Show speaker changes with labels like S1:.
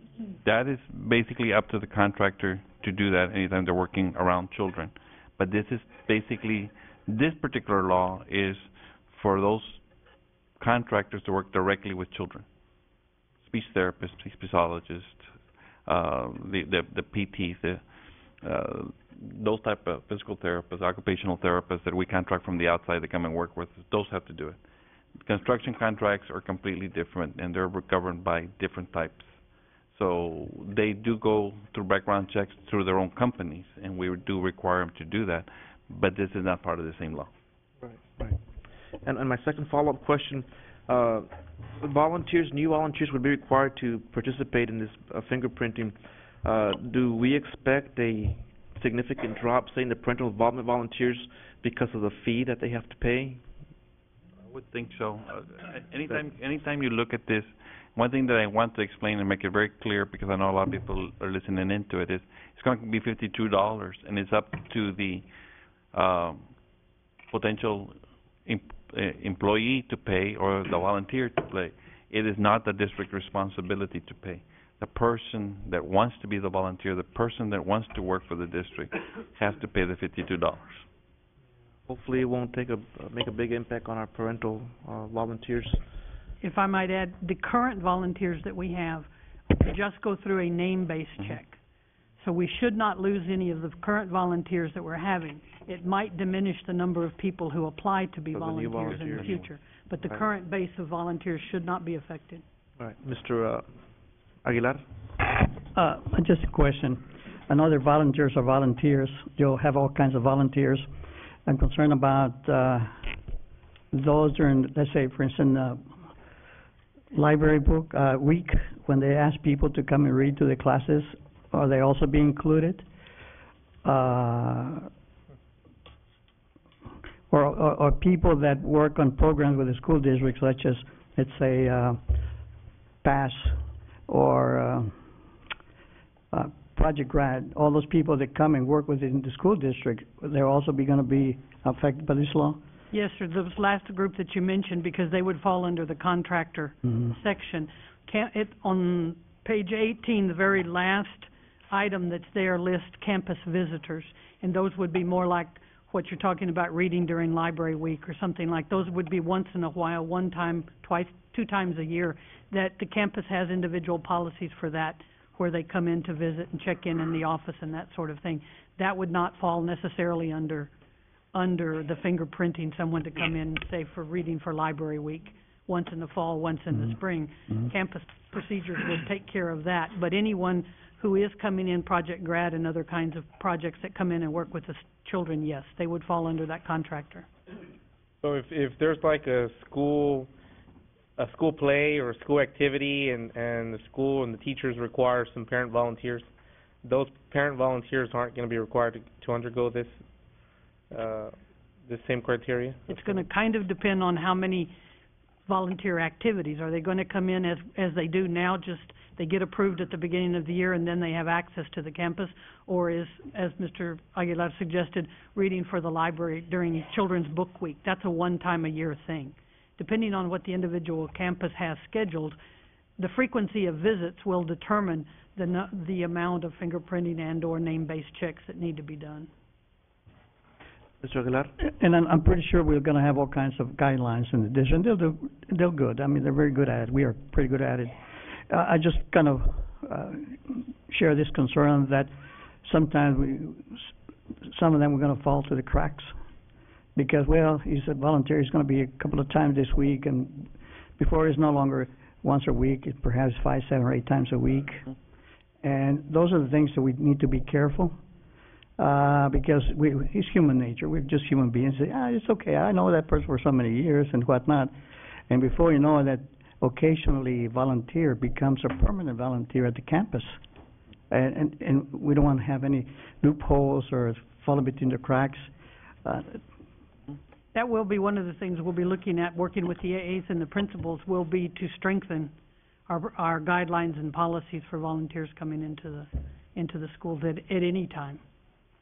S1: That is basically up to the contractor to do that anytime they're working around children. But this is basically, this particular law is for those contractors to work directly with children. Speech therapists, speech pathologists, uh, the, the, the PTs, the, uh, those type of physical therapists, occupational therapists that we contract from the outside to come and work with, those have to do it. Construction contracts are completely different and they're governed by different types. So they do go through background checks through their own companies, and we do require them to do that, but this is not part of the same law.
S2: Right, right. And, and my second follow-up question, uh, volunteers, new volunteers would be required to participate in this uh, fingerprinting. Uh, do we expect a significant drop, say, in the parental involvement volunteers because of the fee that they have to pay?
S1: I would think so. Uh, anytime, anytime you look at this, one thing that I want to explain and make it very clear, because I know a lot of people are listening into it, is it's going to be fifty-two dollars, and it's up to the um, potential uh, employee to pay or the volunteer to pay. It is not the district responsibility to pay. The person that wants to be the volunteer, the person that wants to work for the district, has to pay the fifty-two dollars.
S2: Hopefully, it won't take a, uh, make a big impact on our parental, uh, volunteers.
S3: If I might add, the current volunteers that we have just go through a name-based
S1: Mhm.
S3: check. So we should not lose any of the current volunteers that we're having. It might diminish the number of people who apply to be
S2: For the new
S3: volunteers in the
S2: volunteers.
S3: future. But the
S2: Right.
S3: current base of volunteers should not be affected.
S2: All right, Mr. uh, Aguilar?
S4: Uh, just a question. I know that volunteers are volunteers. You'll have all kinds of volunteers. I'm concerned about, uh, those during, let's say, for instance, uh, library book, uh, week, when they ask people to come and read to the classes, are they also be included? Uh, or, or, or people that work on programs with the school district, such as, let's say, uh, PASS, or, uh, uh, Project Grad, all those people that come and work within the school district, they're also be gonna be affected by this law?
S3: Yes, sir, those last group that you mentioned, because they would fall under the contractor
S4: Mhm.
S3: section. Can, it, on page eighteen, the very last item that's there lists campus visitors, and those would be more like what you're talking about, reading during library week or something like, those would be once in a while, one time, twice, two times a year, that the campus has individual policies for that, where they come in to visit and check in in the office and that sort of thing. That would not fall necessarily under, under the fingerprinting, someone to come in, say, for reading for library week, once in the fall, once in the
S4: Mhm.
S3: spring.
S4: Mhm.
S3: Campus procedures would take care of that, but anyone who is coming in, Project Grad and other kinds of projects that come in and work with the s- children, yes, they would fall under that contractor.
S5: So if, if there's like a school, a school play or a school activity and, and the school and the teachers require some parent volunteers, those parent volunteers aren't gonna be required to, to undergo this, uh, this same criteria?
S3: It's gonna kind of depend on how many volunteer activities. Are they gonna come in as, as they do now, just they get approved at the beginning of the year and then they have access to the campus? Or is, as Mr. Aguilar suggested, reading for the library during Children's Book Week? That's a one-time-a-year thing. Depending on what the individual campus has scheduled, the frequency of visits will determine the the amount of fingerprinting and/or name-based checks that need to be done.
S2: Mr. Aguilar?
S4: And I'm, I'm pretty sure we're gonna have all kinds of guidelines in addition. They'll do, they're good. I mean, they're very good at it. We are pretty good at it. Uh, I just kind of, uh, share this concern that sometimes we, some of them are gonna fall through the cracks. Because, well, he said volunteer is gonna be a couple of times this week and before it's no longer once a week, it's perhaps five, seven, or eight times a week. And those are the things that we need to be careful uh, because we, it's human nature. We're just human beings. Say, ah, it's okay. I know that person for so many years and whatnot. And before you know it, that occasionally volunteer becomes a permanent volunteer at the campus. And, and, and we don't want to have any loopholes or fall between the cracks. Uh,
S3: That will be one of the things we'll be looking at, working with the AAs and the principals, will be to strengthen our, our guidelines and policies for volunteers coming into the, into the schools at, at any time.